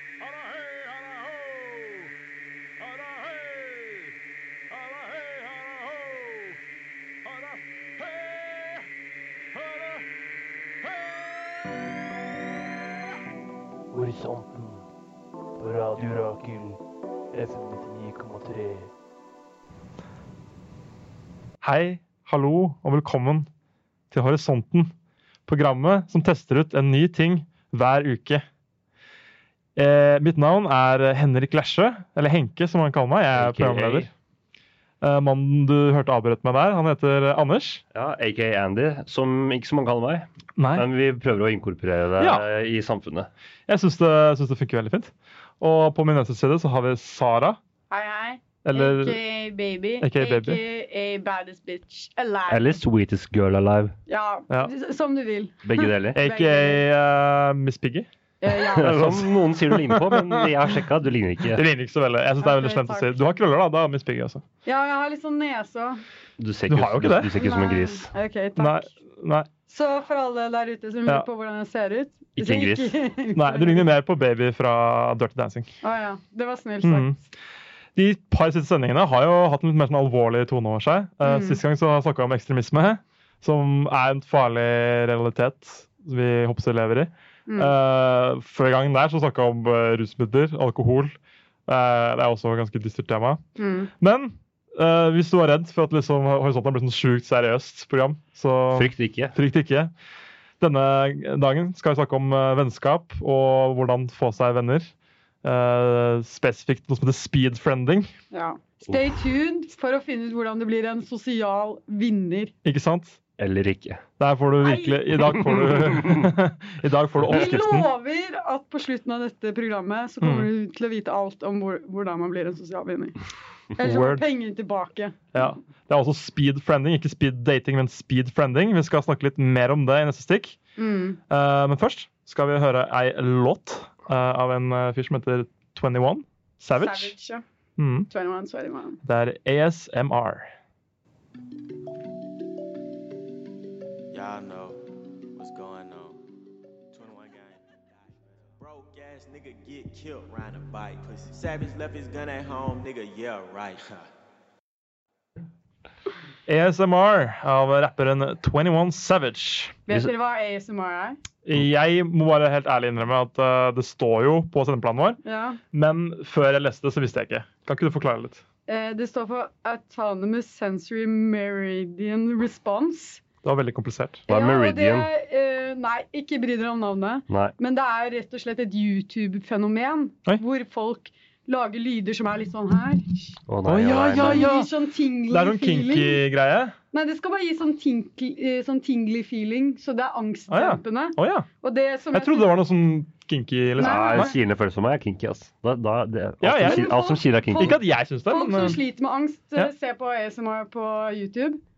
Horisonten på Radio Rakel FM 99,3. Hei, hallo og velkommen til Horisonten. Programmet som tester ut en ny ting hver uke. Eh, mitt navn er Henrik Lesjø, eller Henke som han kaller meg. Jeg er AKA. programleder. Eh, mannen du hørte avbrøt meg der, han heter Anders. Ja, aka Andy, som ikke så mange kaller meg. Nei. Men vi prøver å inkorporere det Ja. eh, i samfunnet. Jeg syns det, jeg synes det funker veldig fint. Og på min venstre side så har vi Sara. Hei, hei. Eller AKA baby. AKA baby. AKA baddest bitch alive. Eller Sweetest Girl Alive. Ja, Ja. s- som du vil. Begge deler. aka eh, Miss Piggy. Eh, ja. Som sånn noen sier du ligner på, men jeg har sjekka, du ligner Det ikke. ligner ikke så veldig. Jeg synes det er veldig Ok, slemt å si. takk. Du har krøller, da. Da er Miss Piggy også. ja, jeg har litt sånn nese òg. Du ser Du ikke, har jo ut- ikke det. du ser ikke ut som en gris. OK, takk. Nei, nei, Så for alle der ute som Ja. lurer på hvordan jeg ser ut Ikke en gris. nei, du ligner mer på Baby fra Dirty Dancing. Å ja. Det var snilt Mm. sagt. De par siste sendingene har jo hatt en litt mer sånn alvorlig tone over seg. Eh, Mm. Sist gang så snakka vi om ekstremisme, som er en farlig realitet som vi håper vi lever i. Mm. Eh, Før gangen der så snakka vi om eh, rusmidler, alkohol. Eh, det er også et ganske dystert tema. Mm. Men eh, hvis du var redd for at liksom, Horisonten har blitt sånn sjukt seriøst program, så Frykt ikke. frykt ikke. Denne dagen skal vi snakke om eh, vennskap og hvordan få seg venner. Eh, spesifikt noe som heter speedfriending. Ja. Stay tuned for å finne ut hvordan du blir en sosial vinner. Ikke sant? Eller ikke. Der får du Nei. virkelig I dag får du, I dag får du Jeg oppskriften. lover at på slutten av dette programmet så kommer du til å vite alt om hvor, hvordan man blir en sosial vinner. Eller så Word. får pengene tilbake. Ja. Det er også speedfriending, ikke speeddating, men speedfriending. Vi skal snakke litt mer om det i neste stikk. Mm. Eh, men først skal vi høre ei låt eh, av en eh, fyr som heter 21 Savage. ja. Mm. 21, 21. Det er ASMR. Y'all know what's going on. 21 gang. Broke ass nigga get killed riding a bike. Pussy. Savage left his gun at home, nigga, yeah, right. ASMR av rapperen 21 Savage. Vet dere hva ASMR er? Jeg må bare helt ærlig innrømme at eh, det står jo på sendeplanen vår, Ja. men før jeg leste det, så visste jeg ikke. Kan ikke du forklare litt? Eh, Det står for Autonomous Sensory Meridian Response. Det var veldig komplisert. Hva er Ja, og Meridian? Det, eh, nei, ikke bry dere om navnet. Nei. Men det er rett og slett et YouTube-fenomen Oi. hvor folk lager lyder som er litt sånn her. Å Å, nei, ja, nei, ja, nei. Som ja. gir sånn tingly Det er sånn feeling. kinky greie. Nei, det skal bare gi sånn tingly, eh, sånn tingly feeling, så det er angstdempende. Å ja. Og det som Jeg trodde det var noe sånn kinky. Liksom. Nei, Nei. Sirene føles som meg er kinky, ass. Da, da, det, alt, Ja, jeg- som sier, alt som sier er kinky. Ikke at jeg syns det, Folk men som eh, sliter med angst, Ja. eh, se på ASMR på YouTube.